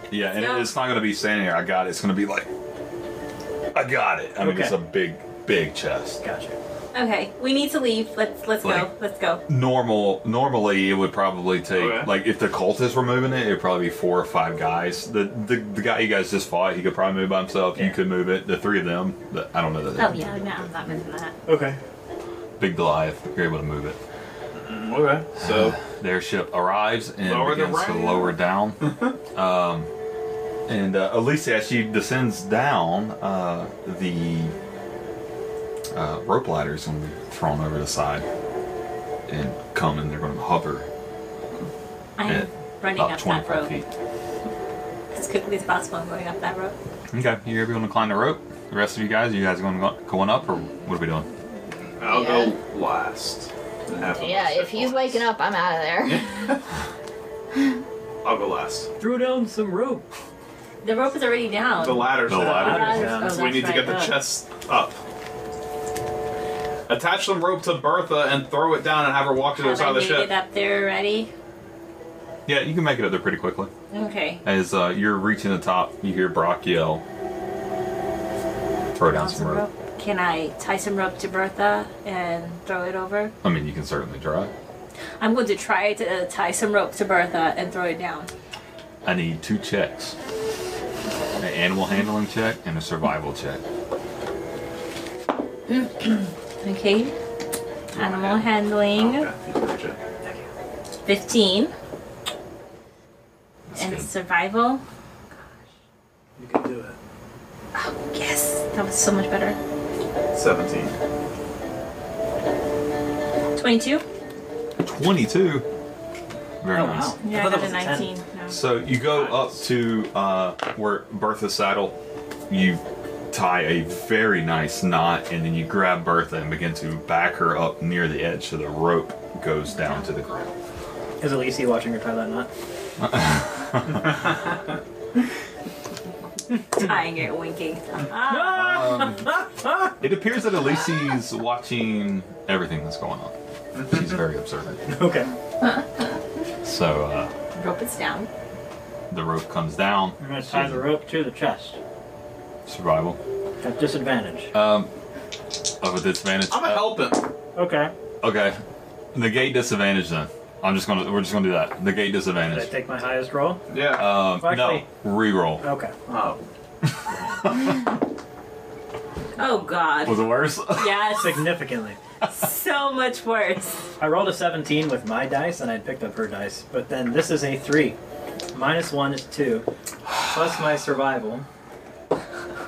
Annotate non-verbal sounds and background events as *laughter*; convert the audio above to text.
Yeah, and Yeah. it's not gonna be standing there. I got it. It's gonna be like, I got it. I mean, it's a Okay. big, big chest. Gotcha. okay, we need to leave. Let's let's go. Like- Let's go. normal normally it would probably take Okay. like if the cultists were moving it it'd probably be four or five guys the the, the guy you guys just fought he could probably move by himself you Yeah. could move it the three of them the, i don't know that Oh yeah, no, I'm not moving that. Okay. big goliath you're able to move it Okay, so their ship arrives and Lower the begins to ramp. lower *laughs* down um and uh, Alicia, as she descends down, uh, the uh, rope ladder is going to be thrown over the side and come, and they're going to hover I'm at running about up that 25 rope feet. as quickly as possible. I'm going up that rope. Okay, you're going to climb the rope. The rest of you guys, you guys going go going up, or what are we doing? I'll Yeah. go last. Half of Yeah, us if are he's last. waking up, I'm out of there. I'll go last. Throw down some rope. The rope is already down. The ladder's The down. ladder. Ladder's- Yeah. oh, So we that's need to get the right, up. chest up. Attach some rope to Bertha and throw it down and have her walk to the other Have side I of the made ship. it up there already? Yeah, you can make it up there pretty quickly. Okay. As uh, you're reaching the top, you hear Brock yell, "Throw down some rope." Can I tie some rope to Bertha and throw it over? I mean, you can certainly try. I'm going to try to tie some rope to Bertha and throw it down. I need two checks: an animal handling check and a survival check. Okay. Animal handling. Okay. 15. That's and good. survival. You can do it. Oh, yes. That was so much better. 17. 22? Twenty-two. Very Oh, nice. wow. I Yeah, I thought that got a was a 10. 19. No. So you go up to uh, where Bertha's saddle, you tie a very nice knot, and then you grab Bertha and begin to back her up near the edge so the rope goes down to the ground. Is Elise watching her tie that knot? *laughs* Tying it, winking. *laughs* Ah, It appears that Elise's watching everything that's going on. She's very observant. *laughs* Okay. So uh, rope is down. the rope comes down. I'm gonna tie the rope to the chest Survival. at disadvantage. Um, oh, with disadvantage. I'm gonna Uh, help him. Okay. Okay. Negate disadvantage then. I'm just gonna. We're just gonna do that. Negate Did I disadvantage. take my highest roll? Yeah. Um, no. Actually- Reroll. Okay. oh. Oh, God. Was it worse? *laughs* Yes. Significantly. so much worse. I rolled a 17 with my dice, and I picked up her dice. But then this is a 3. Minus 1 is 2. Plus my survival.